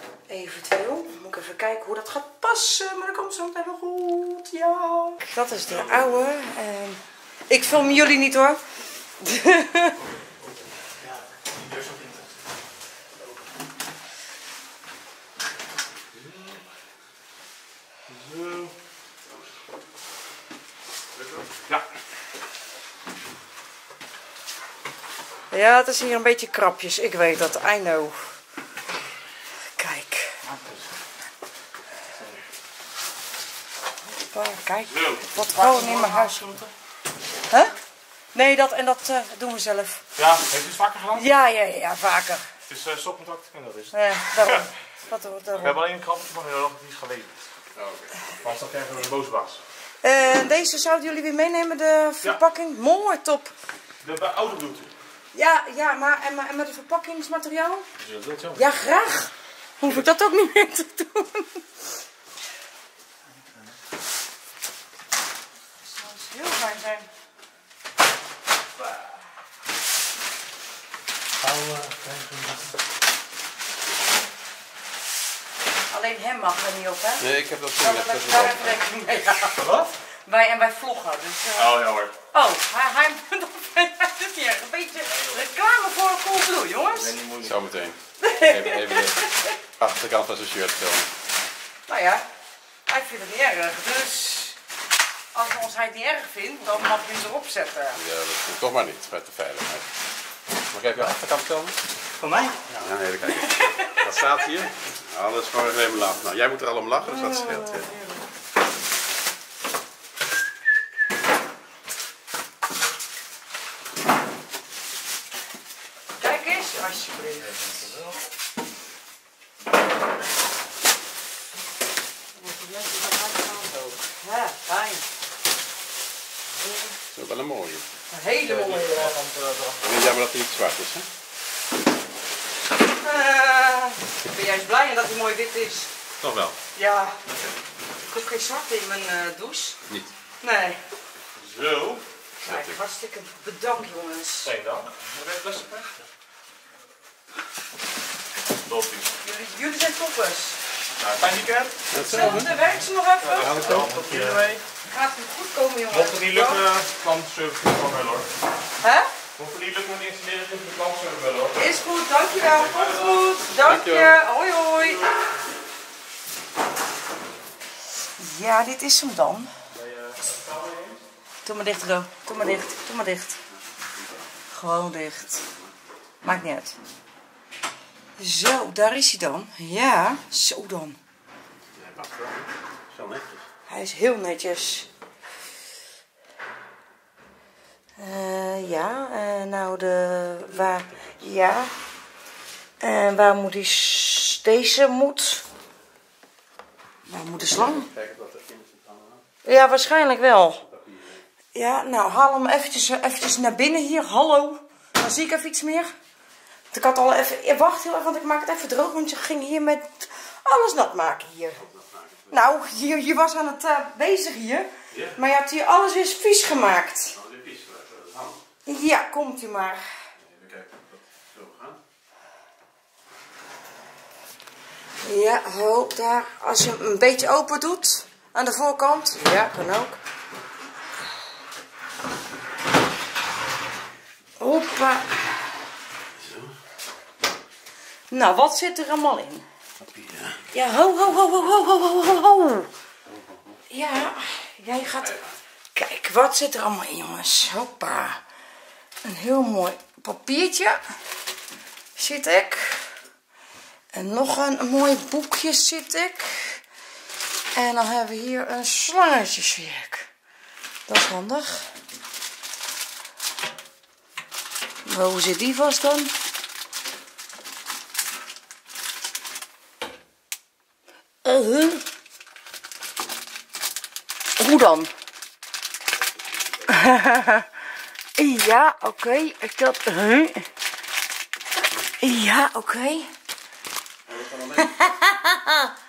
Eventueel. Moet ik even kijken hoe dat gaat passen. Maar dat komt zo meteen wel goed. Ja. Dat is de oude. En ik film jullie niet hoor. Ja, het is hier een beetje krapjes. Ik weet dat. I know. Kijk. Hoppa, kijk. Wat gewoon in mijn huis. Huh? Nee, dat en dat eh, doen we zelf. Ja, heeft u het vaker gedaan? Ja, ja, ja, vaker. Het is uh, stopcontact en dat is het. Ja, daarom. Dat hoort We daarom. hebben alleen een krabbeltje, maar nog niet geleverd. Oh, Oké. Maar dan krijgen we een boze baas. En deze zouden jullie weer meenemen, de verpakking? Mooi, top. De bij oude u? Ja, ja, maar en, met het verpakkingsmateriaal? Dus dat zo. Ja, graag. Hoef ik dat ook niet meer te doen. Dat zou heel fijn zijn. Alleen hem mag er niet op, hè? Nee, ik heb dat Dan gezien. heb daar rekening mee. Wat? Wij, en wij vloggen, dus... eh, Oh ja hoor. Oh, hij, hij, dat is niet erg. Een beetje reclame voor Coolblue, jongens. Nee, niet moeilijk. Zometeen. Even, even de achterkant van zijn shirt filmen. Nou ja, hij vindt het niet erg. Dus als, als hij het niet erg vindt, dan mag je hem erop zetten. Ja, dat doe toch maar niet, met de veiligheid. Mag ik even de achterkant filmen? Van mij? Ja, nee, even kijken. Wat staat hier? Alles gewoon even helemaal lachen. Nou, jij moet er al om lachen, dus dat scheelt. Kijk eens, alsjeblieft. Ja, fijn. Dat is wel een mooie. Een hele mooie. Ik vind jammer dat hij niet zwart is, hè? Eh, ik ben juist blij dat hij mooi wit is. Toch wel? Ja. Ik heb geen zwart in mijn eh, douche. Niet. Nee. Zo. Kijk, hartstikke bedankt jongens. Zijn dan? Heb je weg? Toppie. Jullie, jullie zijn toppers. Nou, fijn weekend. Hetzelfde, werk ze nog even. Gaan we komen. Tot hier mee. Gaat het goed komen jongens. Mocht het niet lukken, van wel hoor. Hè? Mocht het niet lukken met installeren, de klantservice wel hoor. Is goed, dankjewel. Komt goed. Dank je. Hoi hoi. Ja, dit is hem dan. Doe maar dicht, Ro. Doe maar dicht. Doe maar dicht. Gewoon dicht. Maakt niet uit. Zo, daar is hij dan. Ja, zo dan. Ja, wacht wel. Zo netjes. Hij is heel netjes. Eh, ja, eh, nou de waar, ja. En waar moet die, deze moet? Waar moet de slang? Ja, waarschijnlijk wel. Ja, nou haal hem eventjes, eh, eventjes naar binnen hier. Hallo. Dan zie ik even iets meer. Ik had al even, wacht heel even, want ik maak het even droog, want je ging hier met alles nat maken hier. Nou, je, je was aan het eh, bezig hier, Ja. maar je hebt hier alles weer vies gemaakt. Nou, dit is wel dat is handig. Ja, komt u maar. Even kijken of dat zo gaat. Ja, ho, daar. Als je hem een beetje open doet, aan de voorkant. Ja, kan ook. Hoppa. Zo. Nou, wat zit er allemaal in? Ja, ho, ho, ho, ho, ho, ho, ho, ho. Ja, jij gaat... Kijk, wat zit er allemaal in, jongens? Hoppa. Een heel mooi papiertje. Zit ik. En nog een mooi boekje zit ik. En dan hebben we hier een slangetje, zie ik. Dat is handig. Maar hoe zit die vast dan? Hoe dan? ja, oké. Ik dat. Ja, oké. Oh, oké.